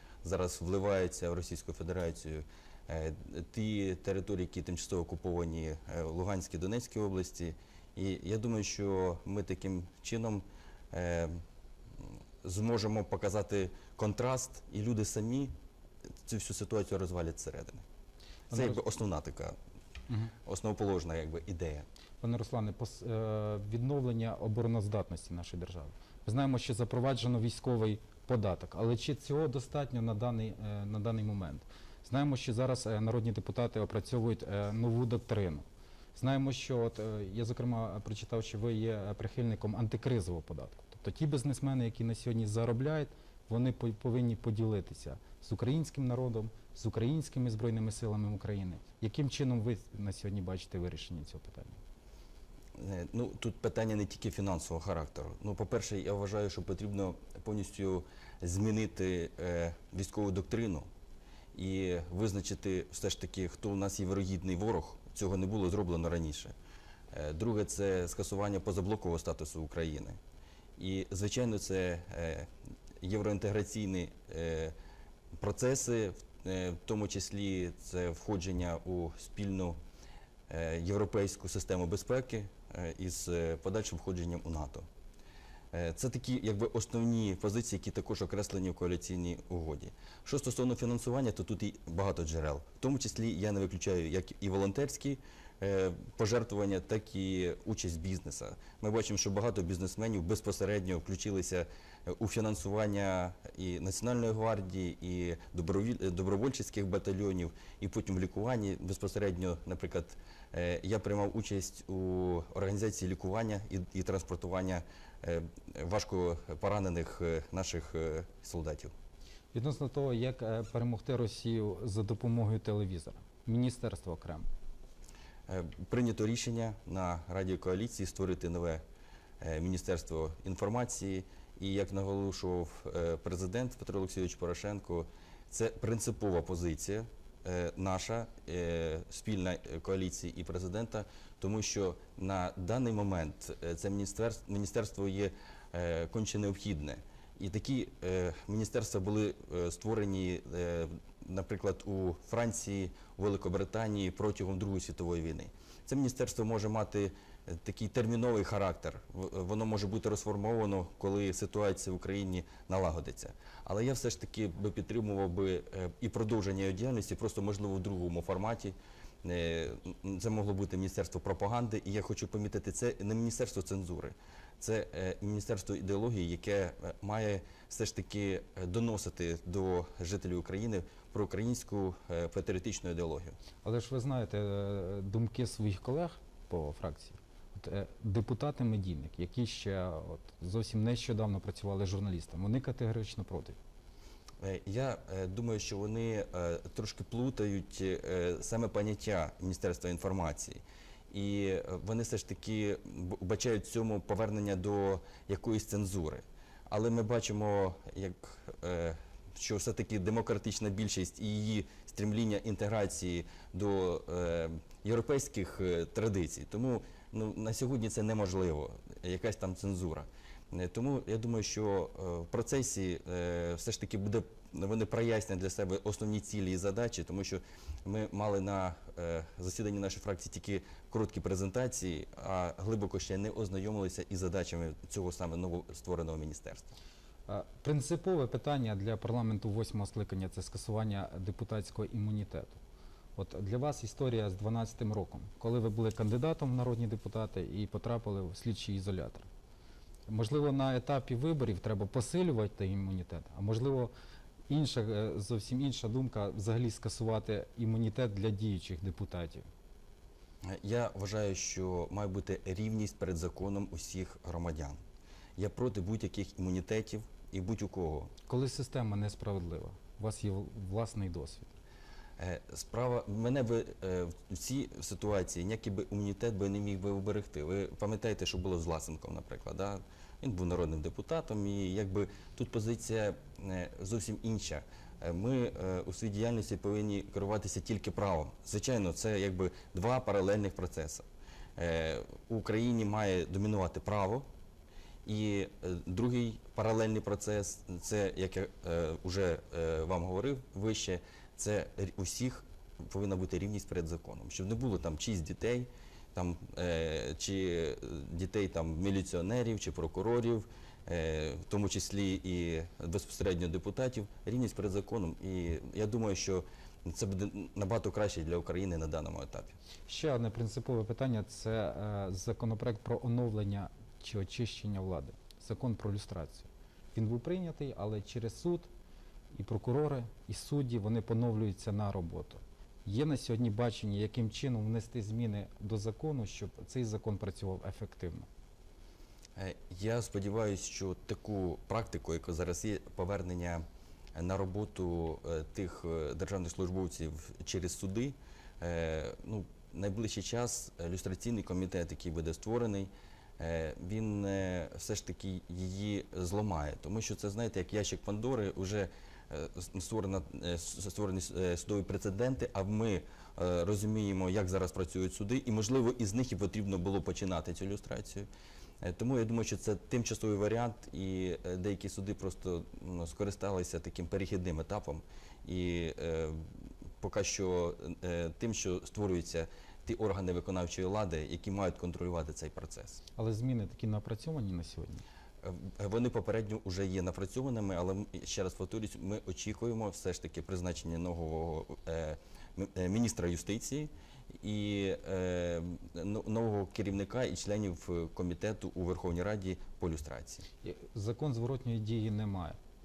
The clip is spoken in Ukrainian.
зараз вливається в Російську Федерацію, е, ті території, які тимчасово окуповані е, Луганській Донецькій області. І я думаю, що ми таким чином е, зможемо показати контраст, і люди самі цю всю ситуацію розвалять зсередини. Це якби основна така, основоположна якби, ідея. Пане Руслане, е, відновлення обороноздатності нашої держави. Ми знаємо, що запроваджено військовий податок, але чи цього достатньо на даний, е, на даний момент? Знаємо, що зараз е, народні депутати опрацьовують нову доктрину. Знаємо, що от, я зокрема прочитав, що ви є прихильником антикризового податку. Тобто ті бізнесмени, які на сьогодні заробляють, вони повинні поділитися з українським народом, з українськими збройними силами України. Яким чином ви на сьогодні бачите вирішення цього питання? Е, Ну, тут питання не тільки фінансового характеру. Ну, по-перше, я вважаю, що потрібно повністю змінити е, військову доктрину і визначити все ж таки, хто у нас є вирогідний ворог. Цього не було зроблено раніше. Е, Друге, це скасування позаблокового статусу України. І, звичайно, це е, євроінтеграційні е, процеси, в- е, тому числі це входження у спільну е, європейську систему безпеки із подальшим входженням у НАТО. Е, Це такі якби основні позиції, які також окреслені в коаліційній угоді. Що стосовно фінансування, то тут і багато джерел. В тому числі я не виключаю як і волонтерські е, пожертвування, так і участь бізнеса. Ми бачимо, що багато бізнесменів безпосередньо включилися е, у фінансування і Національної гвардії, і добровольчих батальйонів, і потім в лікуванні безпосередньо, наприклад, я приймав участь у організації лікування і, транспортування е, важко поранених е, наших е, солдатів. Відносно того, як е, перемогти Росію за допомогою телевізора, міністерство окремо. Е, Прийнято рішення на Раді коаліції створити нове е, Міністерство інформації. І як наголошував е, президент Петро Олексійович Порошенко, це принципова позиція е, наша, е, спільна е, коаліції і президента тому що на даний момент е, це міністерство, є е, конче необхідне. І такі е, міністерства були е, створені, е, наприклад, у Франції, Великобританії протягом Другої світової війни. Це міністерство може мати е, такий терміновий характер. Воно може бути розформовано, коли ситуація в Україні налагодиться. Але я все ж таки би підтримував би е, і продовження його діяльності, просто можливо в другому форматі. Е, Це могло бути міністерство пропаганди, і я хочу помітити, це не міністерство цензури, це е, міністерство ідеології, яке має все ж таки доносити до жителів України про українську патріотичну ідеологію. Але ж ви знаєте думки своїх колег по фракції. Е, депутати медійник, які ще от, зовсім нещодавно працювали журналістами, вони категорично проти. Е, Я е, думаю, що вони трошки плутають саме поняття Міністерства інформації. І вони все ж таки бачають в цьому повернення до якоїсь цензури. Але ми бачимо, як, що все-таки демократична більшість і її стрімління інтеграції до європейських традицій. Тому ну, на сьогодні це неможливо, якась там цензура. Е, Тому я думаю, що е, в процесі е, все ж таки буде вони прояснять для себе основні цілі і задачі, тому що ми мали на засіданні нашої фракції тільки короткі презентації, а глибоко ще не ознайомилися із задачами цього саме новоствореного міністерства. Принципове питання для парламенту восьмого скликання це скасування депутатського імунітету. От для вас історія з 12-м роком, коли ви були кандидатом в народні депутати і потрапили в слідчий ізолятор. Можливо, на етапі виборів треба посилювати імунітет, а можливо, інша, е, зовсім інша думка взагалі скасувати імунітет для діючих депутатів. Я вважаю, що має бути рівність перед законом усіх громадян. Я проти будь-яких імунітетів і будь-у кого. Коли система несправедлива, у вас є власний досвід. Е, Справа мене би е, в цій ситуації ніякий би імунітет би не міг би уберегти. Ви пам'ятаєте, що було з Власенком, наприклад, да? він був народним депутатом, і якби тут позиція е, зовсім інша. Ми у своїй діяльності повинні керуватися тільки правом. Звичайно, це якби два паралельних процеси. У Україні має домінувати право, і другий паралельний процес це, як я вже вам говорив вище, це усіх повинна бути рівність перед законом, щоб не було там чиїсь дітей, там, е, чи е, дітей там, міліціонерів чи прокурорів, е, в тому числі і безпосередньо депутатів, рівність перед законом. І я думаю, що це буде набагато краще для України на даному етапі. Ще одне принципове питання це е, законопроект про оновлення чи очищення влади, закон про люстрацію. Він був прийнятий, але через суд і прокурори, і судді вони поновлюються на роботу. Є на сьогодні бачення, яким чином внести зміни до закону, щоб цей закон працював ефективно. Е, Я сподіваюся, що таку практику, яка зараз є, повернення на роботу е, тих е, державних службовців через суди, ну, найближчий час люстраційний комітет, який буде створений, він все ж таки її зламає. Тому що це, знаєте, як ящик Пандори, вже створено, е, створені е, судові прецеденти, а ми е, розуміємо, як зараз працюють суди, і, можливо, із них і потрібно було починати цю люстрацію. Е, Тому я думаю, що це тимчасовий варіант, і е, деякі суди просто скористалися таким перехідним етапом. І е, поки що е, тим, що створюються ті органи виконавчої влади, які мають контролювати цей процес. Але зміни такі напрацьовані на сьогодні. Е, Вони попередньо вже є напрацьованими, але ще раз повторюсь, ми очікуємо все ж таки призначення нового е, е, міністра юстиції і нового керівника і членів комітету у Верховній Раді по люстрації. Закон зворотньої дії немає.